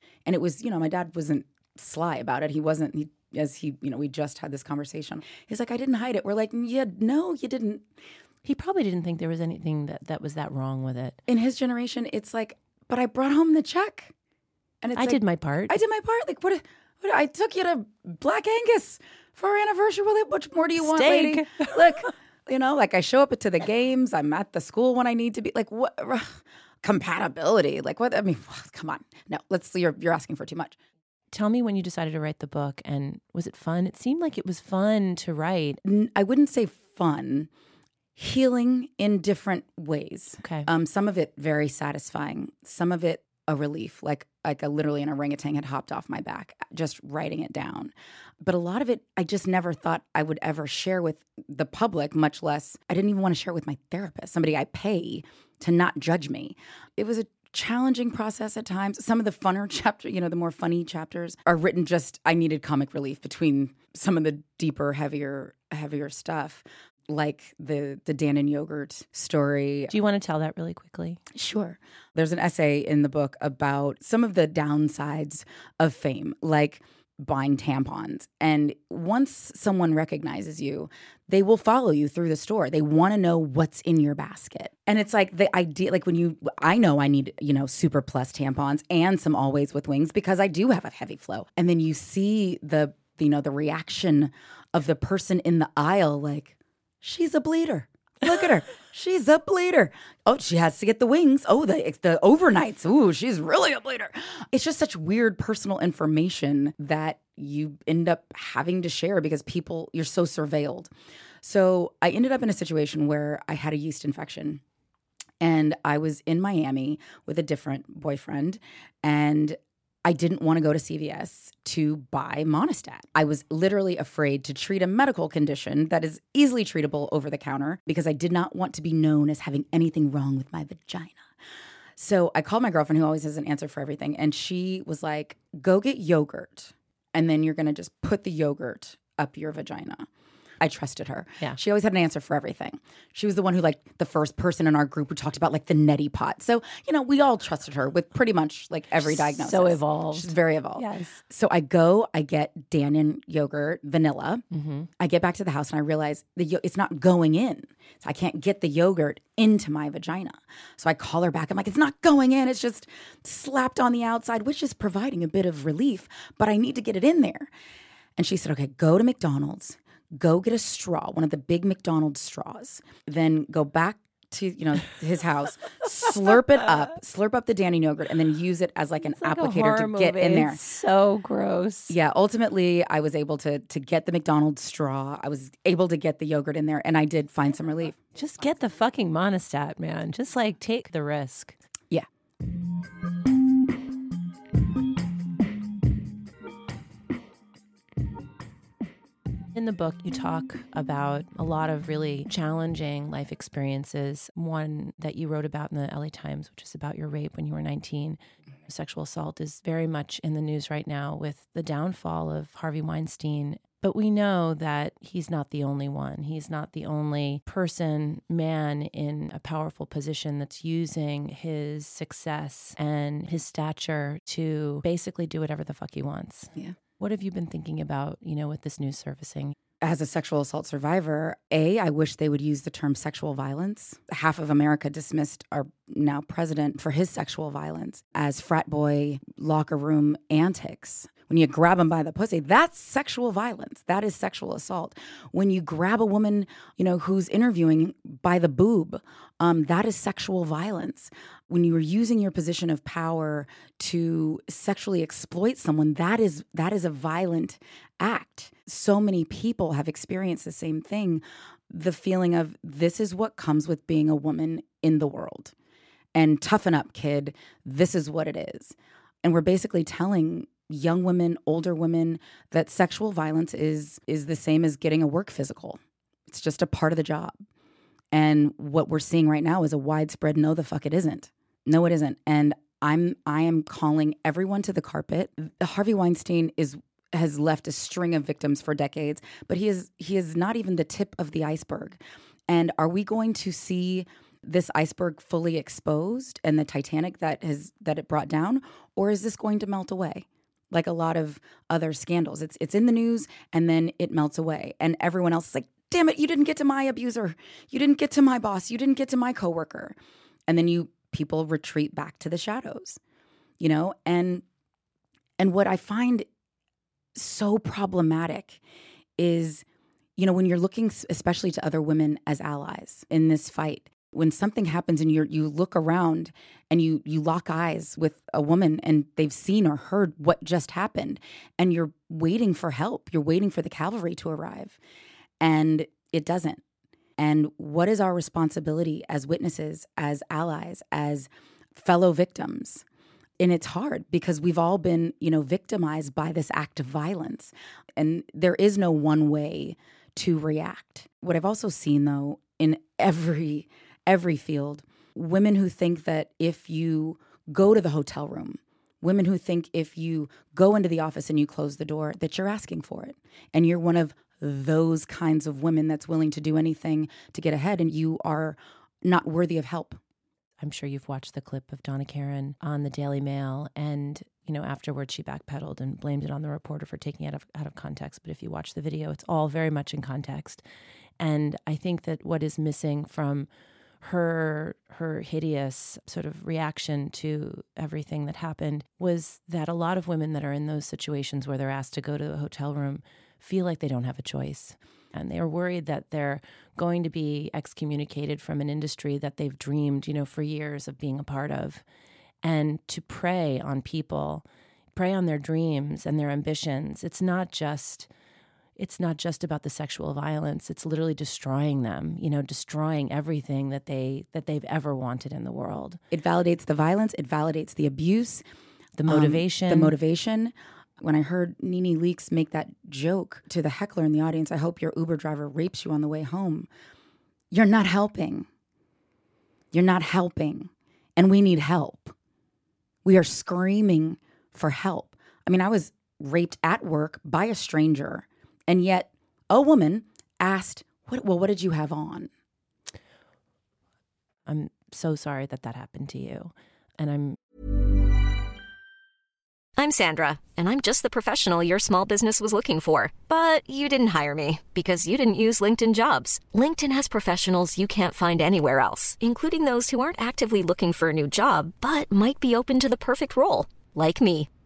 and it was you know my dad wasn't sly about it. He wasn't. He as he you know we just had this conversation. He's like I didn't hide it. We're like yeah no you didn't. He probably didn't think there was anything that that was that wrong with it. In his generation, it's like, but I brought home the check. And I like, did my part. I did my part. Like what? What? I took you to Black Angus for our anniversary. Well, much more do you want, Steak. lady? Look, you know, like I show up to the games. I'm at the school when I need to be. Like what? Compatibility. Like what? I mean, come on. No, let's. You're you're asking for too much. Tell me when you decided to write the book, and was it fun? It seemed like it was fun to write. I wouldn't say fun healing in different ways. Okay. Um, some of it very satisfying. Some of it a relief, like like a literally an orangutan had hopped off my back just writing it down. But a lot of it I just never thought I would ever share with the public, much less I didn't even want to share it with my therapist, somebody I pay to not judge me. It was a challenging process at times. Some of the funner chapter, you know, the more funny chapters are written just I needed comic relief between some of the deeper, heavier, heavier stuff like the the Dannon yogurt story. Do you want to tell that really quickly? Sure. There's an essay in the book about some of the downsides of fame, like buying tampons. And once someone recognizes you, they will follow you through the store. They want to know what's in your basket. And it's like the idea like when you I know I need, you know, super plus tampons and some always with wings because I do have a heavy flow. And then you see the you know the reaction of the person in the aisle, like, she's a bleeder. Look at her. She's a bleeder. Oh, she has to get the wings. Oh, the the overnights. Ooh, she's really a bleeder. It's just such weird personal information that you end up having to share because people you're so surveilled. So I ended up in a situation where I had a yeast infection. And I was in Miami with a different boyfriend, and I didn't want to go to CVS to buy Monistat. I was literally afraid to treat a medical condition that is easily treatable over the counter because I did not want to be known as having anything wrong with my vagina. So I called my girlfriend, who always has an answer for everything, and she was like, go get yogurt, and then you're gonna just put the yogurt up your vagina. I trusted her. Yeah. She always had an answer for everything. She was the one who, like, the first person in our group who talked about, like, the neti pot. So, you know, we all trusted her with pretty much, like, every diagnosis. So evolved. She's very evolved. Yes. So I go, I get Dannon yogurt, vanilla. Mm-hmm. I get back to the house and I realize the yo- it's not going in. So I can't get the yogurt into my vagina. So I call her back. I'm like, it's not going in. It's just slapped on the outside, which is providing a bit of relief, but I need to get it in there. And she said, okay, go to McDonald's, go get a straw, one of the big McDonald's straws, then go back to you know his house, slurp it up, slurp up the Dannon yogurt, and then use it as like an Like applicator to get in there. It's so gross. Yeah, ultimately, I was able to to get the McDonald's straw. I was able to get the yogurt in there, and I did find some relief. Just get the fucking Monistat, man. Just like take the risk. Yeah. In the book, you talk about a lot of really challenging life experiences. One that you wrote about in the LA Times, which is about your rape when you were 19. Sexual assault is very much in the news right now with the downfall of Harvey Weinstein. But we know that he's not the only one. He's not the only person, man in a powerful position that's using his success and his stature to basically do whatever the fuck he wants. Yeah. What have you been thinking about, you know, with this news surfacing? As a sexual assault survivor, A, I wish they would use the term sexual violence. Half of America dismissed our now president for his sexual violence as frat boy locker room antics. When you grab him by the pussy, that's sexual violence. That is sexual assault. When you grab a woman, you know, who's interviewing by the boob, um, that is sexual violence. When you are using your position of power to sexually exploit someone, that is that is a violent act. So many people have experienced the same thing, the feeling of this is what comes with being a woman in the world. And toughen up, kid. This is what it is. And we're basically telling young women, older women that sexual violence is is the same as getting a work physical. It's just a part of the job. And what we're seeing right now is a widespread no the fuck it isn't. No it isn't. And I'm I am calling everyone to the carpet. Harvey Weinstein is has left a string of victims for decades, but he is he is not even the tip of the iceberg. And are we going to see this iceberg fully exposed and the Titanic that has that it brought down, or is this going to melt away? Like a lot of other scandals. It's it's in the news and then it melts away. And everyone else is like, damn it, you didn't get to my abuser. You didn't get to my boss. You didn't get to my coworker. And then you people retreat back to the shadows. You know, and and what I find so problematic is you know when you're looking especially to other women as allies in this fight when something happens and you you look around and you you lock eyes with a woman and they've seen or heard what just happened and you're waiting for help you're waiting for the cavalry to arrive and it doesn't and what is our responsibility as witnesses as allies as fellow victims? And it's hard because we've all been you know victimized by this act of violence. And there is no one way to react. What i've also seen though in every every field women who think that if you go to the hotel room women who think if you go into the office and you close the door that you're asking for it. And you're one of those kinds of women that's willing to do anything to get ahead and you are not worthy of help I'm sure you've watched the clip of Donna Karan on the Daily Mail, and you know afterwards she backpedaled and blamed it on the reporter for taking it out of out of context. But if you watch the video, it's all very much in context. And I think that what is missing from her her hideous sort of reaction to everything that happened was that a lot of women that are in those situations where they're asked to go to a hotel room feel like they don't have a choice. And they are worried that they're going to be excommunicated from an industry that they've dreamed, you know, for years of being a part of. And to prey on people, prey on their dreams and their ambitions. It's not just it's not just about the sexual violence it's literally destroying them you know destroying everything that they that they've ever wanted in the world it validates the violence it validates the abuse the motivation um, the motivation when I heard Nene Leakes make that joke to the heckler in the audience, I hope your Uber driver rapes you on the way home. You're not helping. You're not helping. And we need help. We are screaming for help. I mean, I was raped at work by a stranger and yet, a woman asked, what, Well, what did you have on? I'm so sorry that that happened to you. And I'm. I'm Sandra, and I'm just the professional your small business was looking for. But you didn't hire me because you didn't use LinkedIn jobs. LinkedIn has professionals you can't find anywhere else, including those who aren't actively looking for a new job, but might be open to the perfect role, like me.